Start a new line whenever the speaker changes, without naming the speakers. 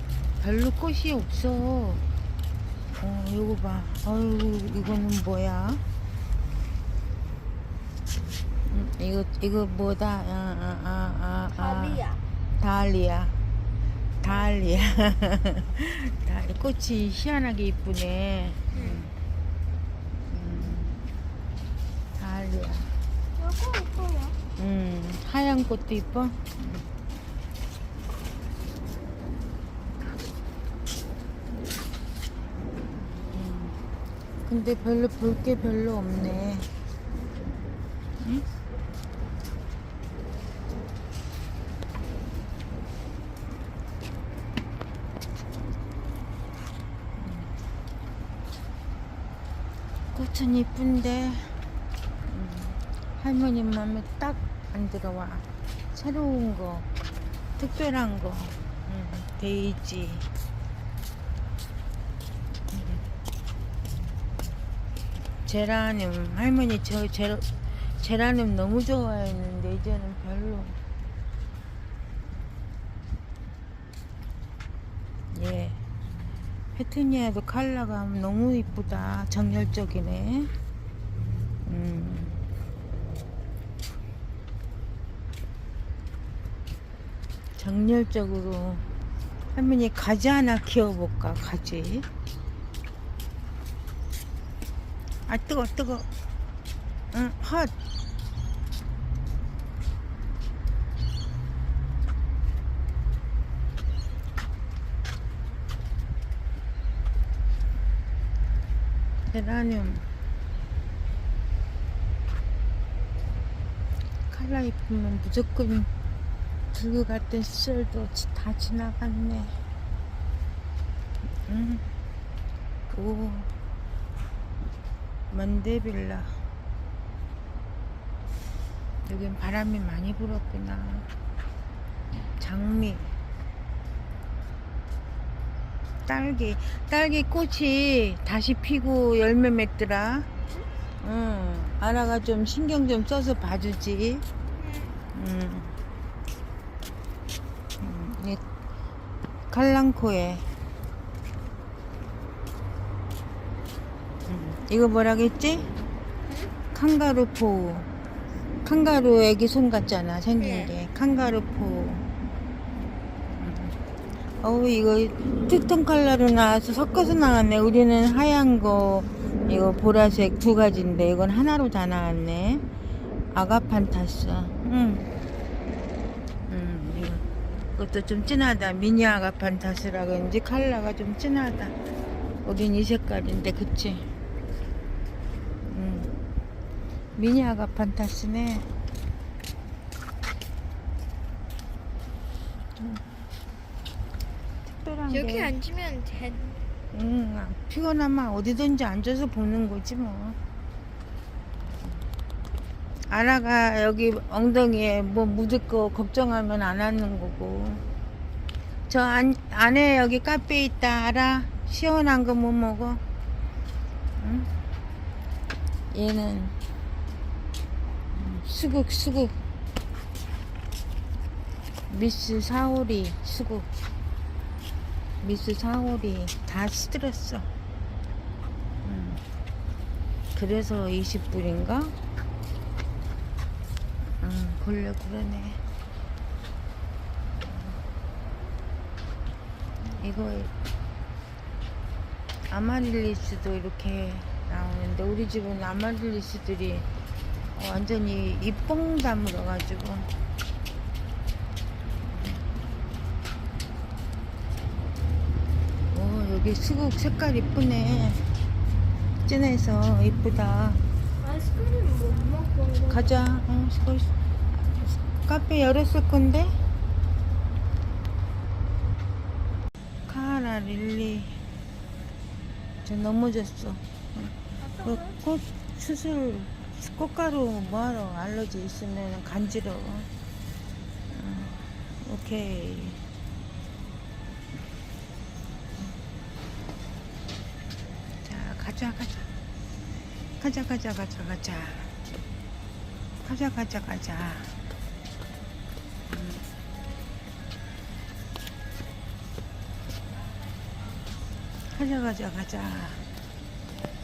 별로 꽃이 없어 어 이거 봐 아유 이거는 뭐야 음, 이거 이거 뭐다 아, 아, 아, 아, 아.
밥이야.
달리야. 달리야. 달리 꽃이 희한하게 이쁘네.
응.
음. 달리야.
이거 이거야.
음, 하얀 꽃도 이뻐. 근데 별로 볼 게 별로 없네. 응? 꽃은 이쁜데 음, 할머니 맘에 딱 안 들어와 새로운 거 특별한 거 음, 데이지 제라늄 할머니 저 제로, 제라늄 너무 좋아했는데 이제는 별로. 예. 페트니아도 컬러가 너무 이쁘다. 정열적이네. 음. 정열적으로 할머니 가지 하나 키워볼까 가지 아 뜨거 뜨거 응 헛 제라늄 칼라 이쁘면 무조건 들고 갔던 시절도 지- 다 지나갔네. 응. 오. 먼데빌라. 여긴 바람이 많이 불었구나. 장미. 딸기. 딸기 꽃이 다시 피고 열매 맺더라. 응. 아라가 좀 신경 좀 써서 봐주지. 음. 음, 이 칼랑코에 음, 이거 뭐라겠지? 칸가루 포 칸가루 애기 손 같잖아 생긴
네.
게 칸가루 포 음. 어우 이거 특정 컬러로 나와서 섞어서 나왔네 우리는 하얀 거 이거 보라색 두 가지인데 이건 하나로 다 나왔네 아가판타스 응. 음, 이거. 그것도 좀 진하다. 미니 아가판타스라고 했는지 컬러가 좀 진하다. 우린 이 색깔인데, 그치? 음. 미니 아가판타스네. 좀 특별한
여기
게.
앉으면 돼.
응, 아, 피곤하면 어디든지 앉아서 보는 거지 뭐. 아라가 여기 엉덩이에 뭐 묻을 거 걱정하면 안 하는 거고. 저 안, 안에 여기 카페 있다, 알아? 시원한 거 못 먹어. 응? 얘는 음, 수국, 수국. 미스 사오리, 수국. 미스 사오리 다 시들었어. 음. 그래서 20불인가? 음, 걸려 그러네. 이거 아마릴리스도 이렇게 나오는데 우리 집은 아마릴리스들이 완전히 입봉 다물어 가지고. 오 여기 수국 색깔 이쁘네. 진해서 이쁘다.
아이스크림 못 먹고.
가자. 어, 거기 카페 열었을 건데? 카라 릴리. 저 넘어졌어. 그꽃 수술 꽃가루 뭐하러 알러지 있으면 간지러워. 어, 오케이. 자 가자 가자. 가자 가자 가자 가자. 가자 가자 가자. 음. 가자 가자 가자.